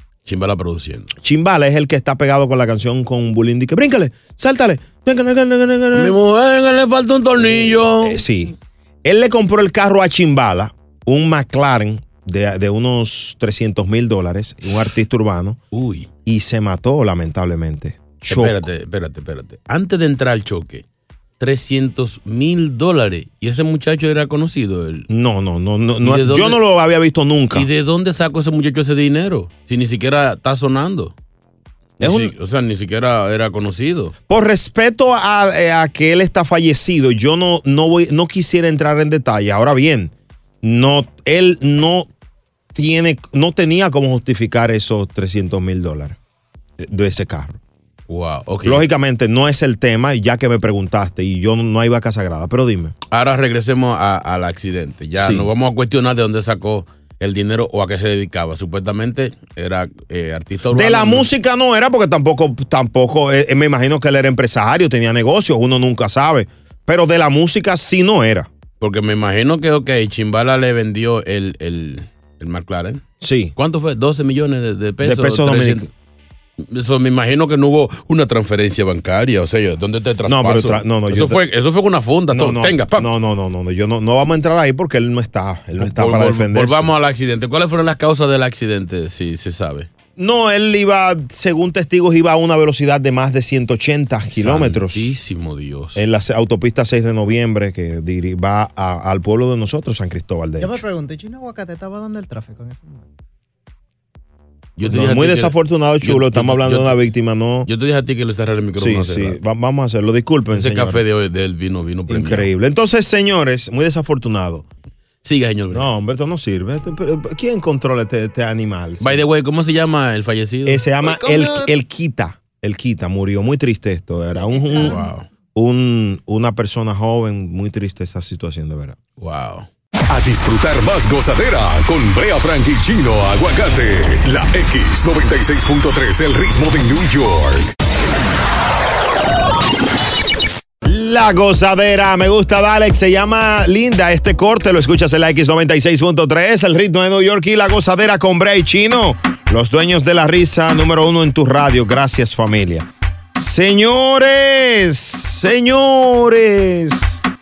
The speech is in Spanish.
Chimbala produciendo. Chimbala es el que está pegado con la canción con Bulindi que bríncale, sáltale. Mi mujer le falta un tornillo. Eh, sí. Él le compró el carro a Chimbala, un McLaren de, de unos 300 mil dólares, un artista urbano. Uy. Y se mató, lamentablemente. Chocó. Espérate, espérate, espérate. Antes de entrar al choque, 300 mil dólares. ¿Y ese muchacho era conocido? Él? No, no, no. no, ¿Y no- de yo dónde- no lo había visto nunca. ¿Y de dónde sacó ese muchacho ese dinero? Si ni siquiera está sonando. Ni si- o sea, ni siquiera era conocido. Por respeto a, eh, a que él está fallecido, yo no, no, voy, no quisiera entrar en detalle. Ahora bien, no, él no, tiene, no tenía cómo justificar esos 300 mil dólares de- de ese carro. Wow, ok. Lógicamente no es el tema, ya que me preguntaste y yo no, no hay vaca sagrada, pero dime. Ahora regresemos a- al accidente. Ya Sí. nos vamos a cuestionar de dónde sacó el dinero o a qué se dedicaba. Supuestamente era eh, artista urbano. De la ¿no? música no era porque tampoco, tampoco, eh, me imagino que él era empresario, tenía negocios, uno nunca sabe, pero de la música sí no era. Porque me imagino que, ok, Chimbala le vendió el, el, el McLaren. Sí. ¿Cuánto fue? 12 millones de, de pesos. De pesos 300. Eso me imagino que no hubo una transferencia bancaria. O sea, ¿dónde te traspaso? No, pero tra- no, no, eso, yo te- fue, eso fue con una funda. No, todo, no, tenga, pa. no, no, no, no, no, yo no, no vamos a entrar ahí porque él no está, él no está Vol- para vol- defenderse. Volvamos al accidente. ¿Cuáles fueron las causas del accidente? Si se sabe. No, él iba, según testigos, iba a una velocidad de más de 180 kilómetros. Santísimo Dios. En la se- autopista 6 de noviembre que diri- va a- al pueblo de nosotros, San Cristóbal de Yo me pregunto, ¿y Chino Aguacate estaba dando el tráfico en ese momento? Yo No, dije a muy ti que- desafortunado, yo- chulo. yo- Estamos hablando yo- de una víctima, ¿no? Yo te dije a ti que le cerrara el micrófono. Sí, hace sí. rato. va- vamos a hacerlo. Disculpen, Ese señores. café de hoy del vino, vino premiado. Increíble. Entonces, señores, muy desafortunado. Siga, señor. No, hombre, esto no sirve. Esto- pero, ¿Quién controla este, este animal? By the way, ¿cómo se llama el fallecido? Eh, se llama el, el Quita. El Quita murió. Muy triste esto. Era un, un- un- una persona joven. Muy triste esta situación, de verdad. Wow. A disfrutar más gozadera con Brea Frank y Chino Aguacate. La X96.3, el ritmo de New York. La gozadera, me gusta Alex, se llama Linda este corte, lo escuchas en la X96.3, el ritmo de New York y la gozadera con Bray Chino, los dueños de la risa número uno en tu radio, gracias familia. Señores, señores,